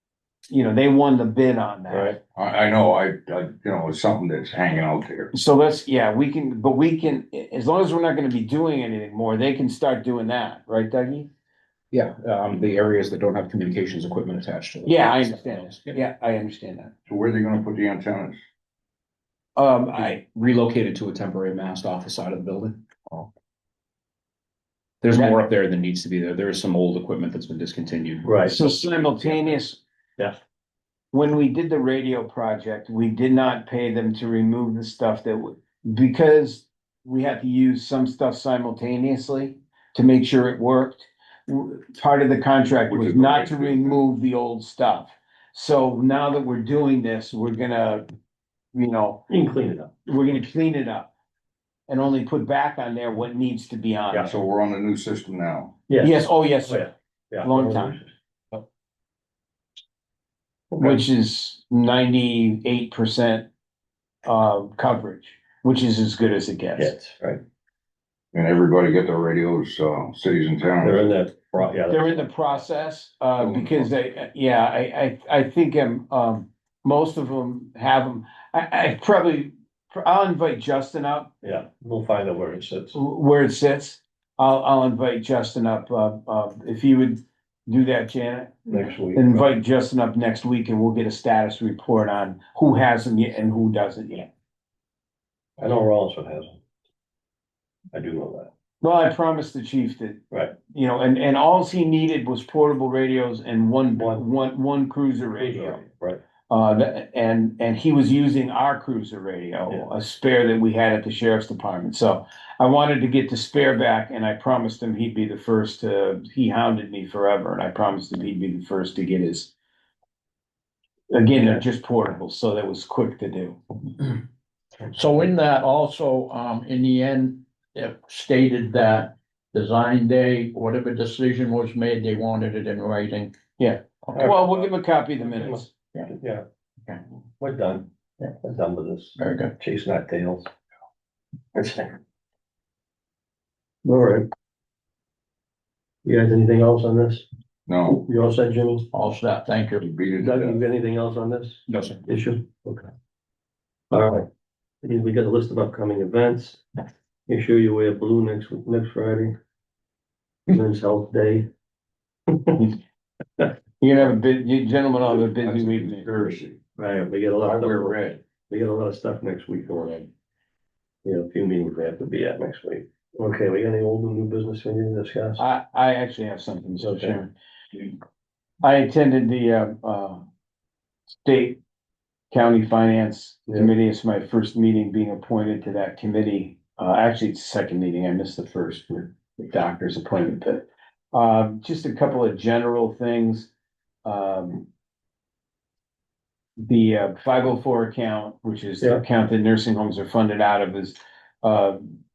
You know, they won the bid on that. Right. I, I know, I, I, you know, it's something that's hanging out there. So let's, yeah, we can, but we can, as long as we're not gonna be doing anything more, they can start doing that, right, Dougie? Yeah, um, the areas that don't have communications equipment attached to them. Yeah, I understand. Yeah, I understand that. So where are they gonna put the antennas? Um, I, I relocated to a temporary mast off the side of the building. Oh. There's That- more up there than needs to be there. There is some old equipment that's been discontinued. Right. so simultaneous. Yeah. When we did the radio project, we did not pay them to remove the stuff that would, because we had to use some stuff simultaneously to make sure it worked. w- Part of the contract Which was is the not way to to do it. remove the old stuff. So now that we're doing this, we're gonna, you know, And clean it up. we're gonna clean it up. And only put back on there what needs to be on. Yeah. it. So we're on the new system now. Yes, oh, yes, sir. yeah. Long time. which is ninety-eight percent um coverage, which is as good as it gets. Yes, right. And everybody get their radios, uh, cities and They're towns. in that, pro- yeah. They're in the process, uh, because they, yeah, I, I, I think um, um, most of them have them. I, I probably, I'll invite Justin up Yeah, we'll find out where it sits. where it sits. I'll, I'll invite Justin up, uh, uh, if you would do that, Janet. Next week. Invite Justin up next week and we'll get a status report on who has them yet and who doesn't yet. I know Rollinsford has them. I do know that. Well, I promised the chief that. Right. You know, and, and all he needed was portable radios and one, One. one, one cruiser radio. Right, Uh, that- and, and he was using our cruiser radio, Yeah. a spare that we had at the sheriff's department. So I wanted to get the spare back and I promised him he'd be the first to, he hounded me forever and I promised him he'd be the first to get his. Again, they're just portable, so that was quick to do. So in that also, um, in the end, it stated that design day, whatever decision was made, they wanted it in writing. Yeah. Okay. Well, we'll give him a copy of the minutes. yeah. Okay. We're done. Yeah. We're done with this. Very good. Chasing our tails. All right. You guys, anything else on this? No, You all said, Jimmy? All set. Thank you. you beat it to Doug, death. you got anything else on this No, sir. issue? Okay. All right, we got a list of upcoming events. Make sure you wear blue next, week- next Friday. Men's Health Day. You're gonna have a bit, you gentlemen will have a busy That's a evening. Conspiracy. Right, we get a lot I of, wear red. we get a lot of stuff next week going on. You know, a few meetings we have to be at next week. Okay, we got any old and new business we need to discuss? I, I actually have something, so Okay. Chairman. I attended the, uh, uh, state county finance Yeah. committee. It's my first meeting being appointed to that committee. Uh, actually, it's the second meeting. I missed the first with the doctor's appointment, but, um, just a couple of general things. Um, the, uh, five oh four account, which is the Yeah. account that nursing homes are funded out of is, uh,